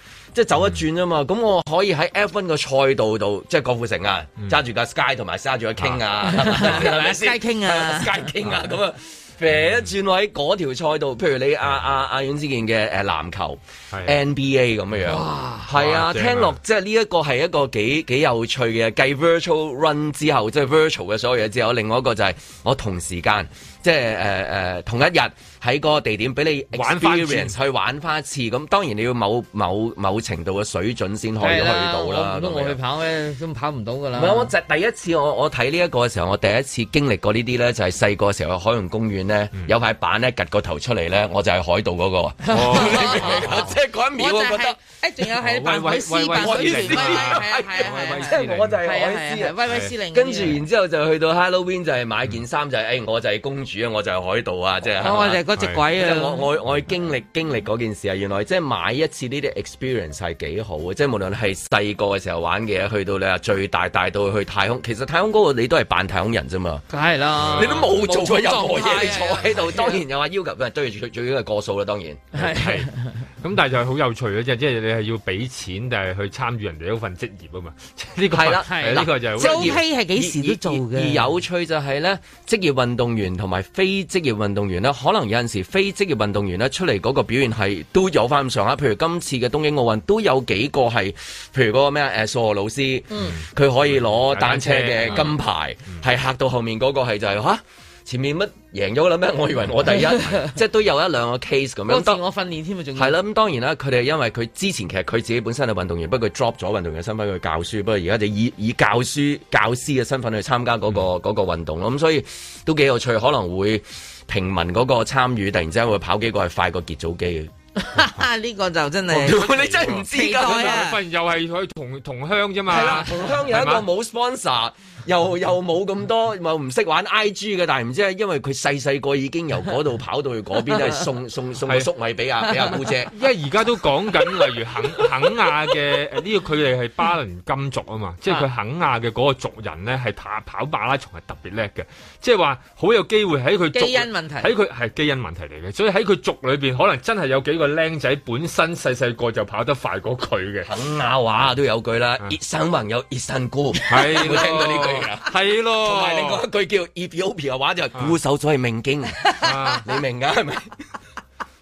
即係走一轉啊嘛，嗯咁我可以喺 F1 個賽道度，即係郭富城啊，揸住架 Sky 同埋揸住個 King 啊，係咪先嗯 Sky King 啊 Sky King 啊，咁啊，肥一轉喺嗰條賽道，譬如你阿嗯阿阿阮之健嘅誒籃球係 NBA 咁樣樣，係啊，啊哇正啊聽落即係呢一個係一個幾幾有趣嘅，繼 virtual run 之後，即係 virtual 嘅所有嘢之後，另外一個就係我同時間，即係誒誒同一日喺個地點俾你玩返轉 experience 去玩翻一次，咁當然你要某某某程度嘅水準先可以去到啦。我唔通咁樣我去跑咧，都跑唔到噶啦。唔係，我就第一次我我睇呢一個嘅時候，我第一次經歷過呢啲咧，就係細個嘅時候去海洋公園咧，有塊板咧，趌個頭出嚟咧，我就係海盜嗰個， 哦即係嗰一秒我覺得，誒，仲有喺喂扮喂海獅喂扮喂水喂船，係啊係啊係啊係啊即係啊係我就係海係獅啊，啊。威威司令嗰啲啊。跟住然之後就去到 Halloween 就係買件衫就係，誒我就係公主啊，我就係海盜啊，即係。哦我我就係嗰只鬼即啊係！我我我經歷經歷嗰件事啊，原來即係買一次呢啲 experience 係幾好啊嘅，即係無論係細個嘅時候玩嘅嘢，去到你話最大大到去太空，其實太空嗰個你都係扮太空人啫嘛，梗係啦，你都冇做過任何冇做狀態啊嘢，你坐喺度，當然有話要求，唔係對住最最緊要係過數啦，當然。係，咁但係就係好有趣嘅啫，即係你係要俾錢，但係去參與人哋嗰份職業啊嘛，即係呢個係啦係呢個就係即係好職業 OK 係幾時都做嘅而而而有趣就係咧，職業運動員同埋非職業運動員咧，可能有陣時非職業運動員咧出嚟嗰個表現係都有翻咁上下。譬如今次嘅東京奧運都有幾個係，譬如嗰個咩誒數學老師，佢、嗯可以攞單車嘅金牌，係嚇到後面嗰個係就係、嗯吓，前面乜贏咗啦咩？我以為我第 一，即係都有一兩個 case 咁我樣。自當我訓練添啊，仲要係啦，咁當然啦，佢哋因為佢之前其實佢自己本身係運動員，不過佢 drop 咗運動員嘅身份去教書，不過而家就以以教書教師嘅身份去參加嗰、個嗯嗰、個運動咯，咁所以都幾有趣，可能會平民嗰個參與，突然之間會跑幾個係快過傑祖基嘅， 呢個就 真你係真係唔知期待㗎。啊！份又係佢同同鄉啫係嘛啦，，同鄉有一個冇 sponsor，又又冇咁多，又唔識玩 IG 嘅，但係唔知係因為佢細細個已經由嗰度跑到去嗰 邊，係送送送個係粟米俾阿俾阿姑姐。因為而家都講緊，例如肯 肯亞嘅誒呢個佢哋係巴倫金族啊嘛，即係佢肯亞嘅嗰個族人咧係跑跑馬拉松係特別叻嘅，即係話好有機會喺佢族基因問題喺佢係基因問題嚟嘅，所以喺佢族裏邊可能真係有幾個僆仔本身細細個就跑得快過佢 嘅。肯亞話都有句啦，啊熱生朋友熱生菇，係有冇聽過呢句㗎？㗎，係咯，同埋另外一句叫 Ethiopia 嘅話就係固守咗係 命經，啊你明㗎係咪？